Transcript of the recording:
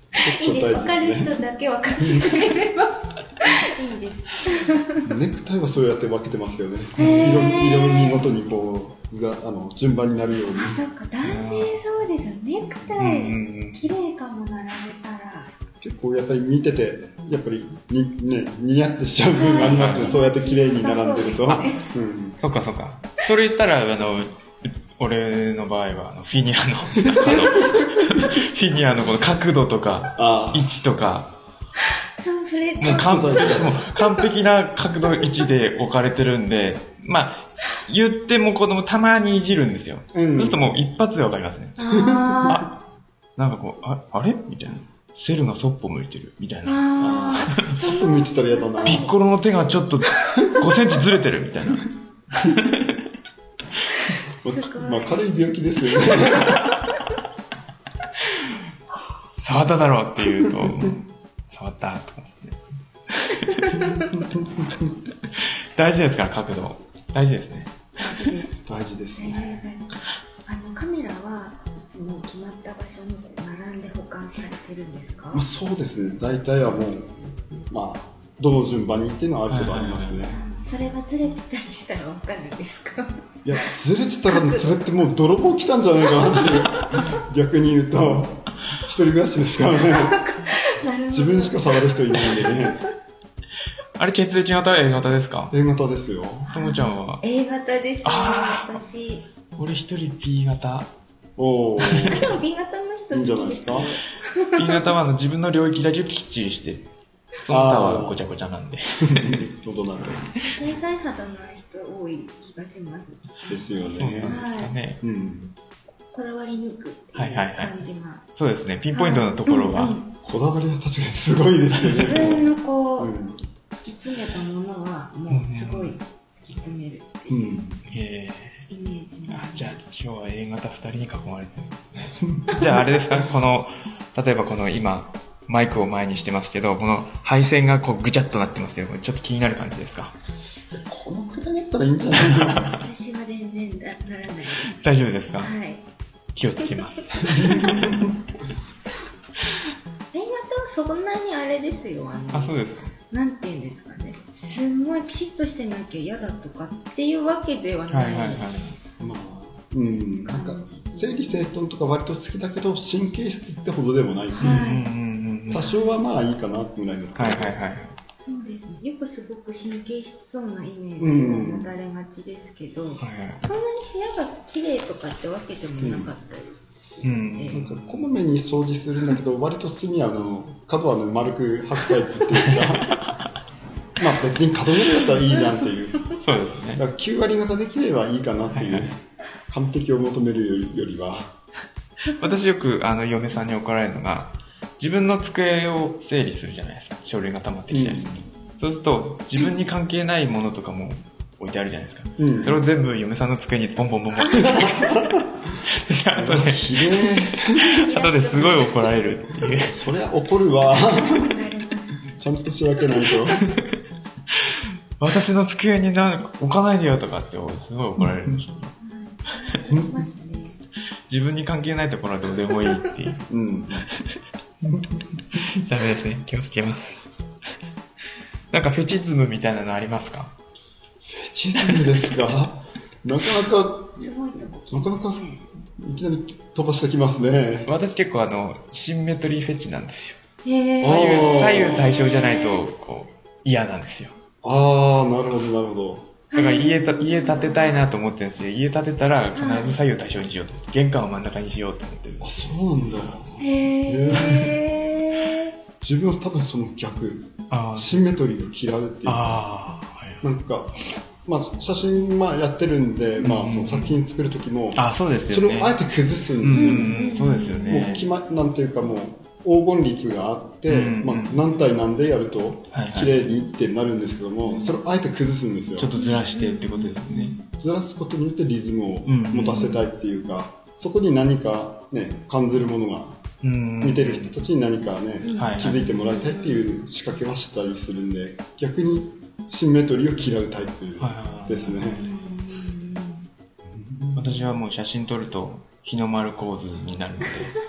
分構大事ですね。かる人だけ分かってくれればいいですネクタイはそうやって分けてますよね。色、色味ごとにこう、が、あの、順番になるように。あそっか男性そうですよネクタうんイ、綺麗かも並べたら結構やっぱり見てて、やっぱりに、ね、ニヤってしちゃう部分がありますね。そうやって綺麗に並んでると。そううん。そっかそっか。それ言ったら、あの、う俺の場合は、あの、フィギュアの、フィギュアのこの角度とか、あ位置とか、そう、それ、もう完璧、もう完璧な角度位置で置かれてるんで、まあ、言っても子供たまにいじるんですよ。うんそうするともう一発でわかりますね。あなんかこう、ああれ？みたいな。セルがそっぽ向いてる。みたいーな。あちょっと向いてたら嫌だな。ピッコロの手がちょっと5センチずれてる。みたいな。すごいまあ、軽い病気ですよね。触っただろうって言うと、触ったとかつって。大事ですか？ら、角度。大事ですね。大事です。大事ですね。です。あの、カメラはいつも決まった場所に並んで保管されてるんですか？まあ、そうですね。大体はもう、まあ、どの順番にっていうのはある程度ありますね。それがずれてたりしたらわかるんですか？いや、ずれてたら、それってもう泥棒来たんじゃないかなっていう。逆に言うと、一人暮らしですからね。自分しか触る人いないんでね。あれ、血液型は A 型ですか？A 型ですよ。ともちゃんは？A 型ですね、あ私。俺一人 B 型。おー。でも B 型の人いいんじゃ好きですないですか？ね。B 型はあの自分の領域だけきっちりして、その他はごちゃごちゃなんで。どうなる天才肌の人多い気がします。ですよそうなね。んですかね。うん。こだわり抜くっていうはいはいはい。感じが。そうですね。ピンポイントのところがうん。う。ん。こだわりは確かにすごいです自よね。分のこう、うん。突き詰めたものはもうすごい突き詰めるってう。いうん。えイメージあじゃあ今日は A 型2人に囲まれてるん。ですね。じゃああれですかこの、例えばこの今、マイクを前にしてますけど、この配線がこうぐちゃっとなってますよ。これちょっと気になる感じですか？このくらいだったらいいんじゃない？かな。私は全然なならないです。大丈夫ですか？はい。気をつけます。A 型はそんなにあれですよ。あ、そうですかなんていうんですかね。すんごいピシッとしてなきゃ嫌だとかっていうわけではない。はいはいはい。まあ、うん。なんか、整理整頓とか割と好きだけど、神経質ってほどでもない。はいうんうんうんうん。多少はまあいいかなってぐらいの。はいはいはい。そうですね。よくすごく神経質そうなイメージをうん持たれがちですけど、はいはい。そんなに部屋が綺麗とかってわけでもなかったりするんで、なんかこまめに掃除するんだけど、割と隅はあの角はね丸く履くタイプっていうか、まあ別に角だったらいいじゃんっていう。そうですね。だから9割方できればいいかなっていう、はいはい完璧を求めるよりは。私よくあの嫁さんに怒られるのが、自分の机を整理するじゃないですか。書類が溜まってきたりすると。そうすると、自分に関係ないものとかも置いてあるじゃないですか。うんそれを全部嫁さんの机にポンポンポンポンって。あとで、ひでえ。後ですごい怒られるっていう。そりゃ怒るわ。ちゃんと仕分けないと。私の机になんか置かないでよとかってすごい怒られるんですよ。ありますね。自分に関係ないところはどうでもいいっていう。うん。ダメですね。気をつけます。なんかフェチズムみたいなのありますか？フェチズムですか？なかなか、なかなかいきなり飛ばしてきますね。私結構あの、シンメトリーフェチなんですよ。へー左右、左右対称じゃないと、こう、嫌なんですよ。あー、なるほど、なるほど。だから家た、家建てたいなと思ってるんですよ。家建てたら必ず左右対称にしようと思って。玄関を真ん中にしようと思ってるんであ、す。そうなんだ。へー。自分は多分その逆。あシンメトリーを嫌うっていうか。あー、はい。なんか、まあ、写真、まあ、やってるんで、まあ、その作品作る時も、あ、そうですそよね。れをあえて崩すうんですよ。ん、そうですよもうね。決ま、なんていうかもう、黄金率があって、うんまあ、何対何でやるとはいはい。綺麗にってなるんですけども、それをあえて崩すんですよ。ちょっとずらしてってことですね。ずらすことによってリズムをうん持たせたいっていうか、そこに何かね感じるものがうん。見てる人たちに何かね、はい気づいてもらいたいっていう仕掛けはしたりするんで逆にシンメトリーを嫌うタイプはいはいはい。ですね、私はもう写真撮ると日の丸構図になるので、